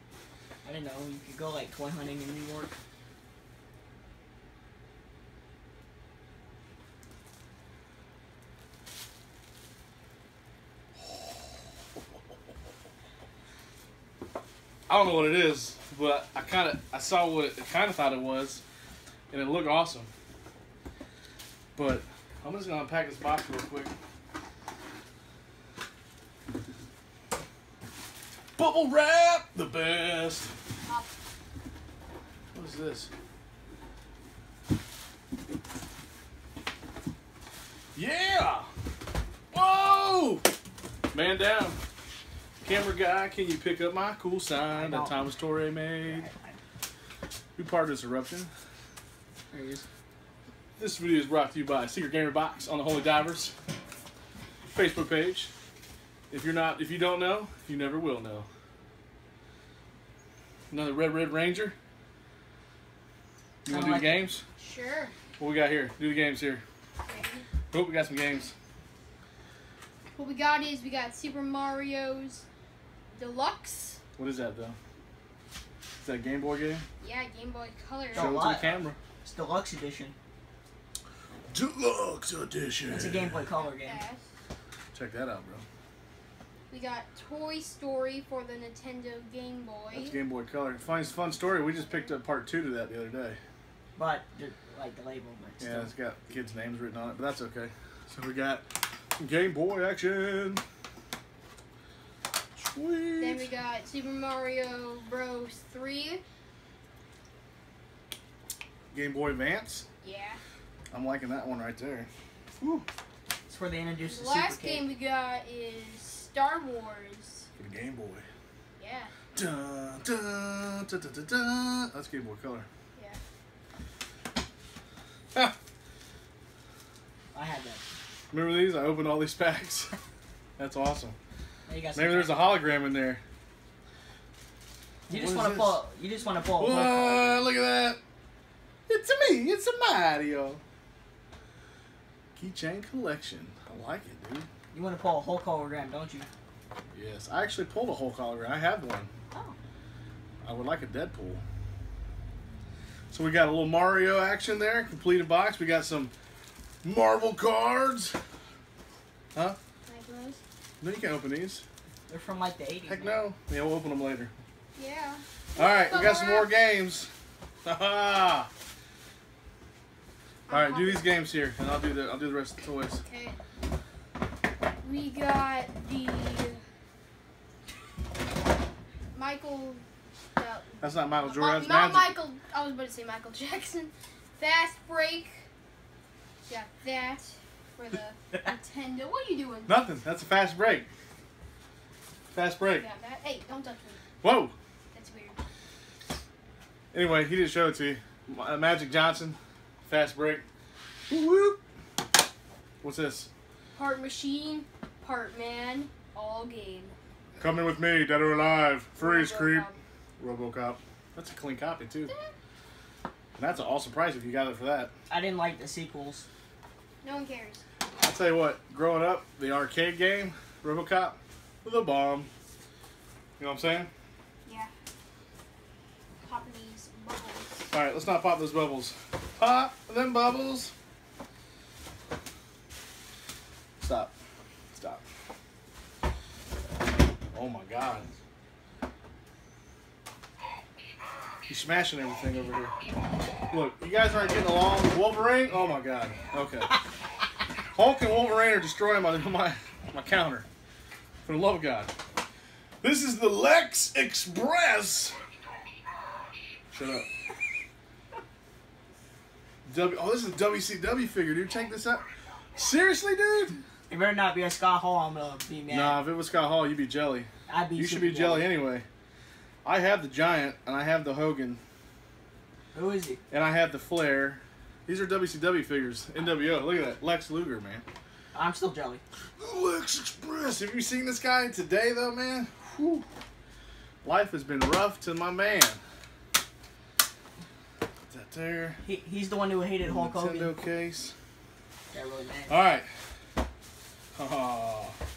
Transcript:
I don't know. You could go like toy hunting in New York. I don't know what it is, but I kind of I saw what it, I kind of thought it was, and it looked awesome. But I'm just gonna unpack this box real quick. Bubble wrap, the best. What is this? Yeah! Whoa! Man down. Camera guy, can you pick up my cool sign that. Thomas Torre made? Who part of this eruption? There he is. This video is brought to you by Secret Gamer Box on the Holy Divers Facebook page. If you're not, if you don't know, you never will know. Another Red Red Ranger. You want to do like- the games? Sure. What we got here? Do the games here. Oh, we got some games. What we got is we got Super Mario's Deluxe. What is that though? Is that a Game Boy game? Yeah, Game Boy Color. Show it to the camera. It's deluxe edition. Deluxe edition. It's a Game Boy Color game. Yes. Check that out, bro. We got Toy Story for the Nintendo Game Boy. That's Game Boy Color. Fun, fun story. We just picked up part two to that the other day. But like the label, but Yeah, still. it's got kids' names written on it, but that's okay. So we got Game Boy action. Sweet. Then we got Super Mario Bros. 3. Game Boy Advance. Yeah. I'm liking that one right there. Woo. It's where they introduced The the last Super Cake. game we got is Star Wars. For the Game Boy. Yeah. Dun, dun, dun, dun, dun, dun. That's Game Boy Color. Yeah. Ha! I had that. Remember these? I opened all these packs. That's awesome. Got Maybe there's a hologram in there. You just want to pull. You just want to pull. Whoa, look at that. It's a me. It's a Mario. Keychain collection. I like it, dude. You want to pull a Hulk hologram, don't you? Yes, I actually pulled a whole collar. I have one. Oh. I would like a Deadpool. So we got a little Mario action there, completed box. We got some Marvel cards. Huh? Like those. No, you can't open these. They're from like the 80s. Heck man. no. Yeah, we'll open them later. Yeah. All right, we got some more games. Ha All right, do these games here, and I'll do the I'll do the rest of the toys. Okay. We got the Michael. No, That's not Michael Ma- Jordan. That's not Magic. Michael. I was about to say Michael Jackson. Fast Break. Yeah, that for the Nintendo. What are you doing? Nothing. That's a fast break. Fast break. Yeah, that. Hey, don't touch me. Whoa. That's weird. Anyway, he didn't show it to you. Uh, Magic Johnson, fast break. Woo woo. What's this? Part machine, part man, all game. Coming with me, dead or alive. Freeze, Robocop. creep. RoboCop. That's a clean copy too. And that's an awesome price if you got it for that. I didn't like the sequels. No one cares. I'll tell you what. Growing up, the arcade game, RoboCop, the bomb. You know what I'm saying? All right, let's not pop those bubbles. Pop them bubbles. Stop. Stop. Oh my God. He's smashing everything over here. Look, you guys aren't getting along. Wolverine? Oh my God. Okay. Hulk and Wolverine are destroying my my my counter. For the love of God. This is the Lex Express. Shut up. W. Oh, this is a WCW figure, dude. Check this out. Seriously, dude? It better not be a Scott Hall. I'm gonna be mad. Nah, if it was Scott Hall, you'd be jelly. I'd be. You should be jelly anyway. I have the Giant, and I have the Hogan, Who is he? and I have the Flair. These are WCW figures. NWO. Look at that. Lex Luger, man. I'm still jelly. Lex Express. Have you seen this guy today, though, man? Whew. Life has been rough to my man. Put that there. He, he's the one who hated Hulk Nintendo Hogan. case. Got really mad. All right. Oh,